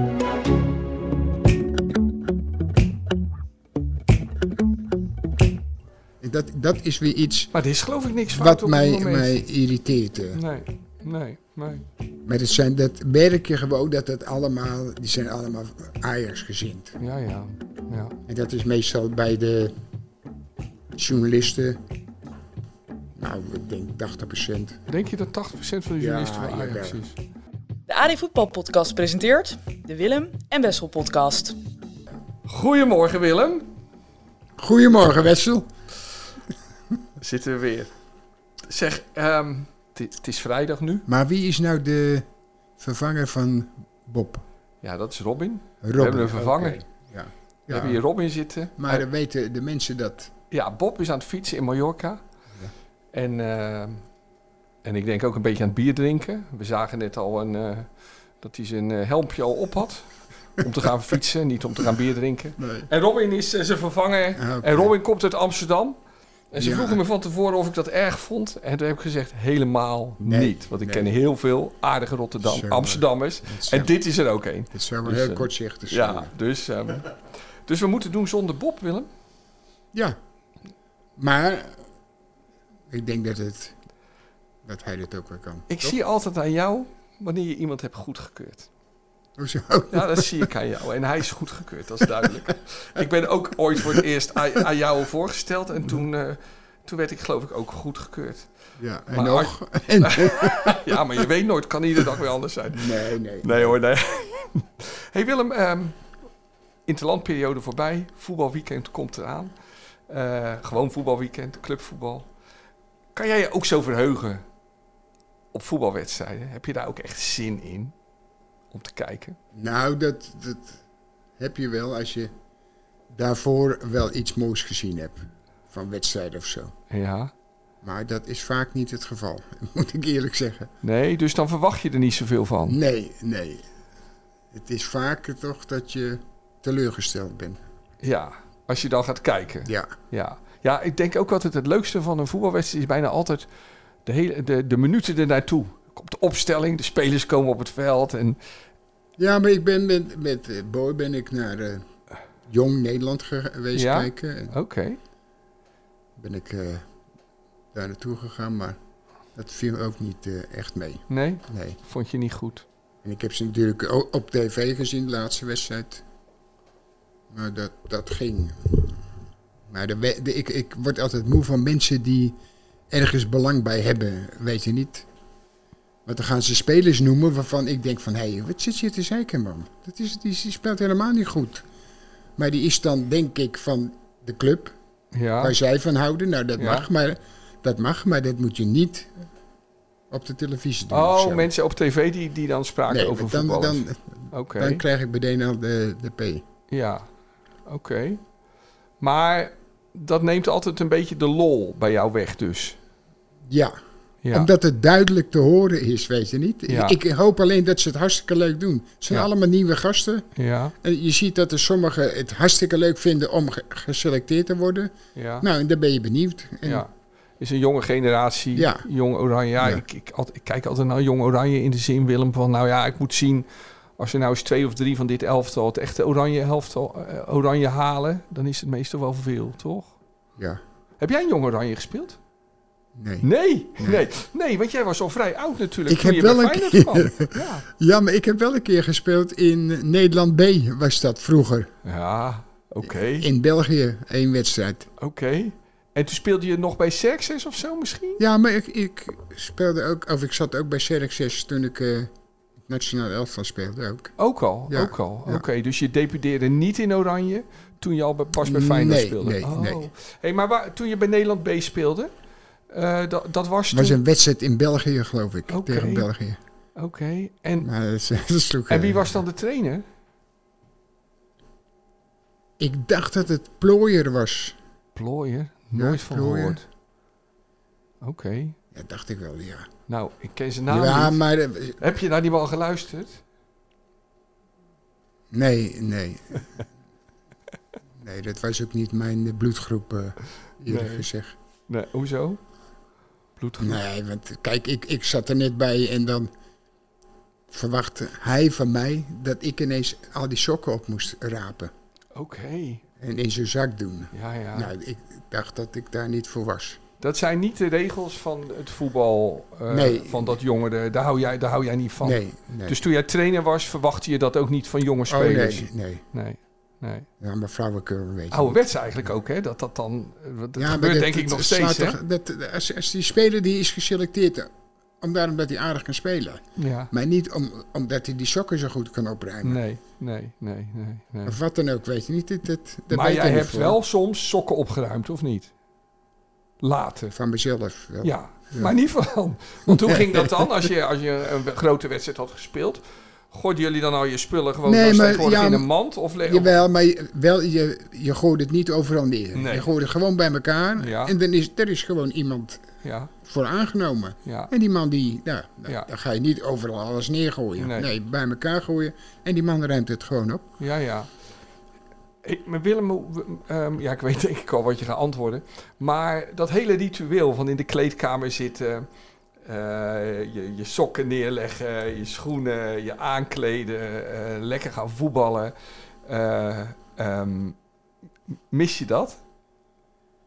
Dat, dat is weer iets Maar er is geloof ik niks fout wat op mij, het moment. mij irriteert. eh. Nee, nee, nee. Maar dat, zijn, dat merk je gewoon dat het allemaal, die zijn allemaal Ajax gezind. Ja, ja, ja. En dat is meestal bij de journalisten, nou ik denk 80%. Denk je dat 80% van de journalisten Ja, van Ajax jawel. is? De AD Voetbal Podcast presenteert de Willem en Wessel Podcast. Goedemorgen Willem. Goedemorgen Wessel. Zitten we weer. Zeg, ehm, het het is vrijdag nu. Maar wie is nou de vervanger van Bob? Ja, dat is Robin. Robin. We hebben een vervanger. Oké, Ja. We Ja, hebben hier Robin zitten. Maar Eh, dan weten de mensen dat. ja, Bob is aan het fietsen in Mallorca. Ja. En, ehm, en ik denk ook een beetje aan het bier drinken. We zagen net al een, eh, dat hij zijn eh, helmpje al op had. Om te gaan fietsen, niet om te gaan bier drinken. Nee. En Robin is eh, zijn vervanger. Ah, oké. En Robin komt uit Amsterdam. En ze Ja. vroegen me van tevoren of ik dat erg vond. En toen heb ik gezegd, helemaal Nee, niet. Want ik nee. ken heel veel aardige Rotterdam, Zo. Amsterdammers. zou- En dit is er ook een. Het zou wel Dus, heel eh, kortzichtig zijn. Ja, dus, ehm, dus we moeten doen zonder Bob, Willem. Ja. Maar ik denk dat, het, dat hij dat ook wel kan. Ik Toch? zie altijd aan jou wanneer je iemand hebt goedgekeurd. Hoezo? Ja, dat zie ik aan jou. En hij is goedgekeurd, dat is duidelijk. ik ben ook ooit voor het eerst aan, aan jou voorgesteld. En toen, eh, toen werd ik geloof ik ook goedgekeurd. Ja, en Maar nog? En, Ja, maar je weet nooit, kan iedere dag weer anders zijn. nee, nee. Nee hoor, nee. hey Willem, ehm interlandperiode voorbij. Voetbalweekend komt eraan. Eh, gewoon voetbalweekend, clubvoetbal. Kan jij je ook zo verheugen op voetbalwedstrijden? Heb je daar ook echt zin in om te kijken? Nou, dat, dat heb je wel als je daarvoor wel iets moois gezien hebt. Van wedstrijden of zo. Ja. Maar dat is vaak niet het geval, moet ik eerlijk zeggen. Nee, dus dan verwacht je er niet zoveel van. Nee, nee. Het is vaak toch dat je teleurgesteld bent. Ja, als je dan gaat kijken. Ja, Ja. ja, ik denk ook altijd het leukste van een voetbalwedstrijd is bijna altijd de, hele, de, de minuten ernaartoe. Komt de opstelling, de spelers komen op het veld en ja maar ik ben met, met eh, Boy ben ik naar eh, Jong Nederland ge- geweest Ja? kijken. En Oké. ben ik eh, daar naartoe gegaan, maar dat viel ook niet eh, echt mee. Nee, Nee. vond je niet goed. En ik heb ze natuurlijk o- op tv gezien, de laatste wedstrijd. Maar dat, dat ging. Maar de, we- de- ik, ik word altijd moe van mensen die ergens belang bij hebben, weet je niet. Want dan gaan ze spelers noemen waarvan ik denk van... hé, hey, wat zit je te zeiken, man? Dat is, die, die speelt helemaal niet goed. Maar die is dan, denk ik, van de club. Ja, waar zij van houden. Nou, dat, Ja. mag, maar, dat mag, maar dat moet je niet op de televisie doen. of oh, zo. mensen op tv die, die dan spraken Nee, over dan, voetballers. dan, Oké, dan krijg ik meteen al de, de P. ja. Oké. Maar dat neemt altijd een beetje de lol bij jou weg dus. Ja, Ja, omdat het duidelijk te horen is, weet je niet. Ja. Ik hoop alleen dat ze het hartstikke leuk doen. Het zijn Ja. allemaal nieuwe gasten. ja, En je ziet dat er sommigen het hartstikke leuk vinden om ge- geselecteerd te worden. ja. Nou, en dan ben je benieuwd. En ja. Is een jonge generatie, Ja. jong Oranje. Ja, Ja. Ik, ik, al- ik kijk altijd naar jong Oranje in de zin, Willem, van nou ja, ik moet zien... Als er nou eens twee of drie van dit elftal het echte oranje, elftal, eh, oranje halen, dan is het meestal wel veel, toch? ja. Heb jij een jong oranje gespeeld? Nee. Nee, nee, nee, want jij was al vrij oud natuurlijk. Ik toen heb je wel bij een Feyenoord kwam. Ja. Ja, maar ik heb wel een keer gespeeld in Nederland B, was dat vroeger. Ja, oké, In België, één wedstrijd. oké. En toen speelde je nog bij Xerxes of zo misschien? Ja, maar ik, ik speelde ook, of ik zat ook bij Xerxes toen ik eh, het nationaal elftal speelde ook. Ook al, Ja, ook al. ja. Oké, dus je deputeerde niet in Oranje toen je al bij, pas bij Feyenoord Nee, speelde? nee, oh. nee. Hey, maar waar, toen je bij Nederland B speelde, eh, dat, dat was Het toen... was een wedstrijd in België, geloof ik, Oké. tegen België. Oké, en, Maar dat, is- dat sloeg, en eh, wie was dan de trainer? Ik dacht dat het Plooier was. Plooier, nooit van Plooier. gehoord. Oké, Ja, dacht ik wel, ja. nou, ik ken zijn naam ja, niet. maar... eh, Heb je naar die bal geluisterd? Nee, nee. nee, dat was ook niet mijn eh, bloedgroep, eh, eerlijk Nee. gezegd. Nee, hoezo? bloedgroep. Nee, want kijk, ik, ik zat er net bij en dan verwachtte hij van mij dat ik ineens al die sokken op moest rapen. Oké, En in zijn zak doen. ja, ja. Nou, ik dacht dat ik daar niet voor was. Dat zijn niet de regels van het voetbal. eh, Nee. Van dat jongeren, daar hou jij, daar hou jij niet van. Nee, nee. Dus toen jij trainer was, verwachtte je dat ook niet van jonge oh spelers? nee, nee. nee. nee. Ja, maar vrouwenkeur, weet je. Ouderwets eigenlijk ook, hè? Dat dat dan. eh, Oh, Dat ja, maar gebeurt dat- denk ik dat nog slaat steeds, hè? toch- dat, als, als die speler die is geselecteerd, omdat, omdat hij aardig kan spelen. Ja. Maar niet om, omdat hij die sokken zo goed kan opruimen. Nee, nee, nee, nee. nee. Of wat dan ook, weet je niet. Dat, dat, dat Maar weet jij ik niet hebt voor. wel soms sokken opgeruimd, of niet? Later. Van mezelf. wel. Ja, maar niet van. Want hoe ging dat dan? Als je, als je een grote wedstrijd had gespeeld, gooiden jullie dan al je spullen gewoon Nee, als maar- tegenwoordig ja, in een maar- mand? Of le- Jawel, maar je, wel, je, je gooit het niet overal neer. Nee. Je gooit het gewoon bij elkaar. Ja. En dan is, er is gewoon iemand Ja, voor aangenomen. ja. En die man die, nou, nou, Ja. dan ga je niet overal alles neergooien. Nee. Nee. bij elkaar gooien. En die man ruimt het gewoon op. Ja, ja. Ik, maar Willem, hoe- ehm, ja, ik weet denk ik al wat je gaat antwoorden. Maar dat hele ritueel van in de kleedkamer zitten, eh, je, je sokken neerleggen, je schoenen, je aankleden, eh, lekker gaan voetballen. eh, ehm, mis je dat?